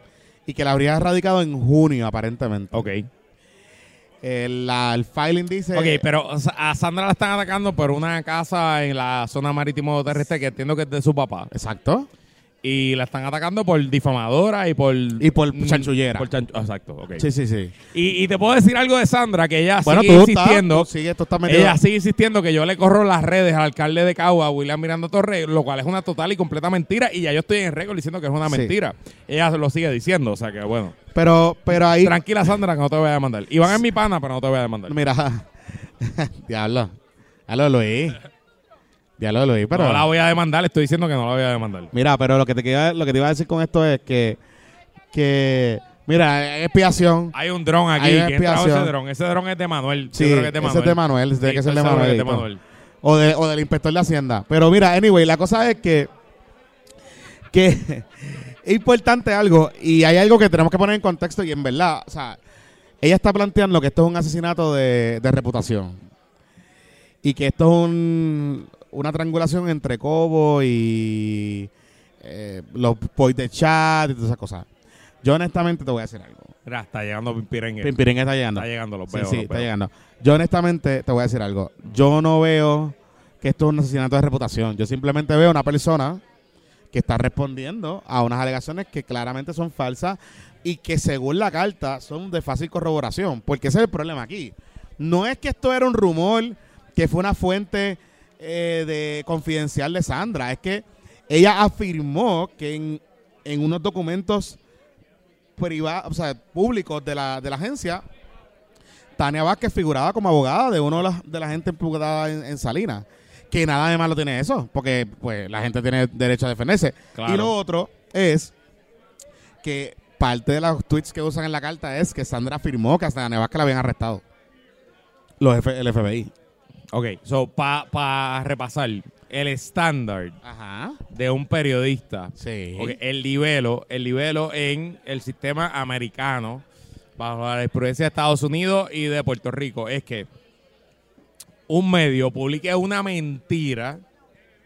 y que la habría radicado en junio, aparentemente. Ok. El, la- el filing dice... Ok, pero o sea, a Sandra la están atacando por una casa en la zona marítimo terrestre que entiendo que es de su papá. Exacto. Y la están atacando por difamadora y por... Mm, Y por chanchullera. Por chanchu- exacto, ok. Sí, sí, sí. Y, y te puedo decir algo de Sandra, que ella Bueno, sigue tú insistiendo... estás, tú sigues, tú estás metido. Ella sigue insistiendo que yo le corro las redes al alcalde de Cagua, William Miranda Torres, lo cual es una total y completa mentira. Y ya yo estoy en récord diciendo que es una Sí. mentira. Ella lo sigue diciendo, o sea que bueno. Pero, pero ahí, Tranquila, Sandra, que no te voy a demandar. Iván es mi pana, pero no te voy a demandar. mira, diablo, diablo Luis, diablo Luis, pero... no la voy a demandar, estoy diciendo que no la voy a demandar. Mira, pero lo que, te quería- lo que te iba a decir con esto es que, que mira, es expiación. Hay un dron aquí. Hay una ¿Quién trajo ese expiación. dron? Ese dron es de Manuel. Yo Sí, creo que es de ese Manuel. es de Manuel, tiene Sí, que ser de estoy seguro que es de Manuelito. Manuel. O, de- o del inspector de Hacienda. Pero mira, anyway, la cosa es que, que es importante algo y hay algo que tenemos que poner en contexto y en verdad, o sea, ella está planteando que esto es un asesinato de, de reputación y que esto es un- una triangulación entre Cobo y eh, los boys de chat y todas esas cosas. Yo honestamente te voy a decir algo. Mira, está llegando Pimpirengue. Pimpirín está llegando. Está llegando, los Sí, veo. sí, los está veo. llegando. Yo honestamente te voy a decir algo. Yo no veo que esto es un asesinato de reputación. Yo simplemente veo una persona que está respondiendo a unas alegaciones que claramente son falsas y que según la carta son de fácil corroboración, porque ese es el problema aquí. No es que esto era un rumor, que fue una fuente eh, de confidencial de Sandra, es que ella afirmó que en, en unos documentos privados, o sea, públicos de la, de la agencia, Tania Vázquez figuraba como abogada de uno de, las- de la gente imputada en, en Salinas. Que nada de malo tiene eso, porque pues la gente tiene derecho a defenderse. Claro. Y lo otro es que parte de los tweets que usan en la carta es que Sandra afirmó que a Tania Vázquez la habían arrestado. Los F- el FBI. Ok, so, para repasar, el estándar Ajá. de un periodista, Sí. ok, el libelo, el libelo en el sistema americano, bajo la jurisprudencia de Estados Unidos y de Puerto Rico, es que un medio publique una mentira